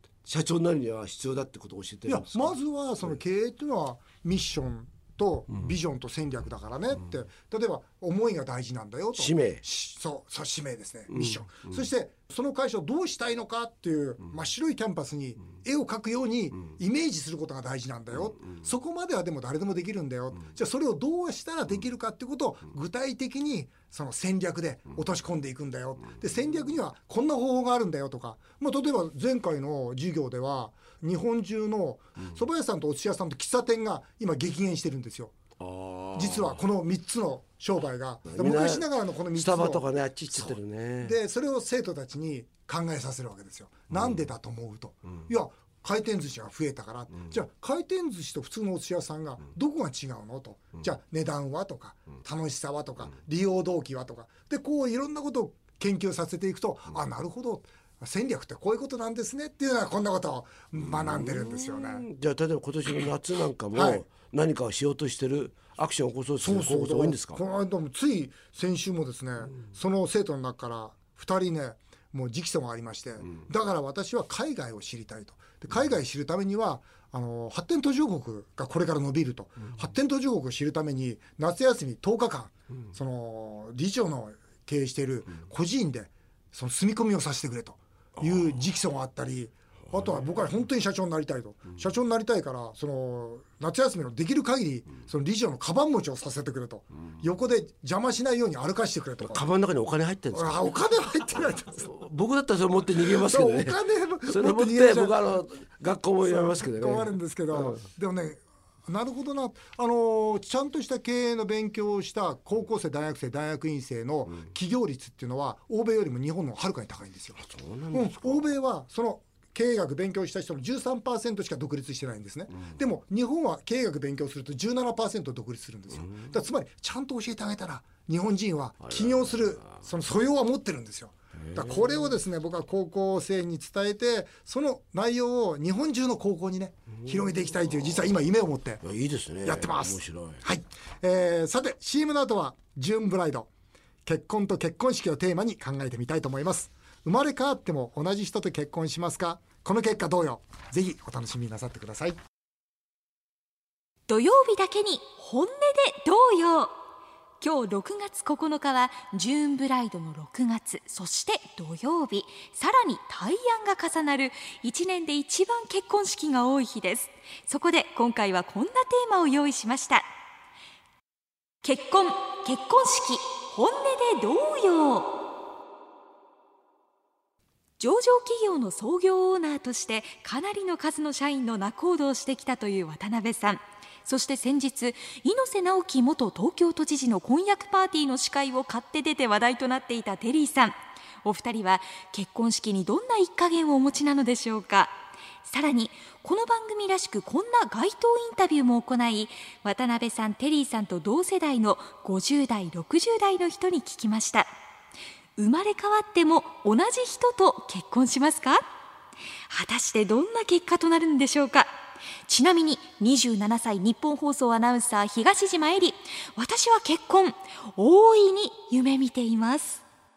社長になるには必要だってことを教えているんやですか。まずはその経営っていうのはミッションとビジョンと戦略だからねって、例えば思いが大事なんだよと使命しそうそう使命ですねミッション、そしてその会社をどうしたいのかっていう真っ白いキャンパスに絵を描くようにイメージすることが大事なんだよ、そこまではでも誰でもできるんだよ、じゃあそれをどうしたらできるかってことを具体的にその戦略で落とし込んでいくんだよ、で戦略にはこんな方法があるんだよとか、まあ、例えば前回の授業では日本中の蕎麦屋さんとお寿司屋さんと喫茶店が今激減してるんですよあー実はこの3つの商売がみんな昔ながらのこの3つのスタバとかね、あっち行っちゃってるね。でそれを生徒たちに考えさせるわけですよ。なんでだと思うと、いや回転寿司が増えたから、じゃあ回転寿司と普通のお寿司屋さんがどこが違うのと、じゃあ値段はとか、楽しさはとか、利用動機はとかでこういろんなことを研究させていくと、あなるほど戦略ってこういうことなんですねっていうのはこんなことを学んでるんですよね。じゃあ、例えば今年の夏なんかはもい、何かをしようとしてる、アクションを起こそうとしてる高校生多いんですかこの間もつい先週もですね、その生徒の中から2人ねもう直訴がありまして、だから私は海外を知りたいとで海外を知るためにはあの発展途上国がこれから伸びると、発展途上国を知るために夏休み10日間、その理事長の経営している孤児院でその住み込みをさせてくれという直訴があったり。あとは僕は本当に社長になりたいと、社長になりたいからその夏休みのできる限りその理事長のカバン持ちをさせてくれと、横で邪魔しないように歩かしてくれとカか、バンの中にお金入ってるんですかあお金は入ってないと僕だったらそれ持って逃げますけそうどおね。金それ持っ逃げてちゃう僕あの学校もやめますけどね。困るんですけど、でもねなるほどなあのちゃんとした経営の勉強をした高校生大学生大学院生の起業率っていうのは欧米よりも日本の方がはるかに高いんですよ。うん欧米はその経営学勉強した人の13%しか独立してないんですね、でも日本は経営学勉強すると17%独立するんですよ、だからつまりちゃんと教えてあげたら日本人は起業するその素養は持ってるんですよだからこれをですね僕は高校生に伝えてその内容を日本中の高校にね広げていきたいという実は今夢を持っていやいいですね。やってます。面白い。はい。えーさて、CM の後は、ジューンブライド。結婚と結婚式をテーマに考えてみたいと思います。生まれ変わっても同じ人と結婚しますかこの結果同様。ぜひお楽しみなさってください。土曜日だけに本音でどうよ今日6月9日はジューンブライドの6月そして土曜日さらに大安が重なる1年で一番結婚式が多い日ですそこで今回はこんなテーマを用意しました結婚結婚式本音でどうよ上場企業の創業オーナーとしてかなりの数の社員の仲人をしてきたという渡辺さんそして先日猪瀬直樹元東京都知事の婚約パーティーの司会を買って出て話題となっていたテリーさんお二人は結婚式にどんな一家言をお持ちなのでしょうかさらにこの番組らしくこんな街頭インタビューも行い渡辺さんテリーさんと同世代の50代60代の人に聞きました生まれ変わっても同じ人と結婚しますか果たしてどんな結果となるんでしょうかちなみに27歳日本放送アナウンサー東島えり私は結婚大いに夢見ています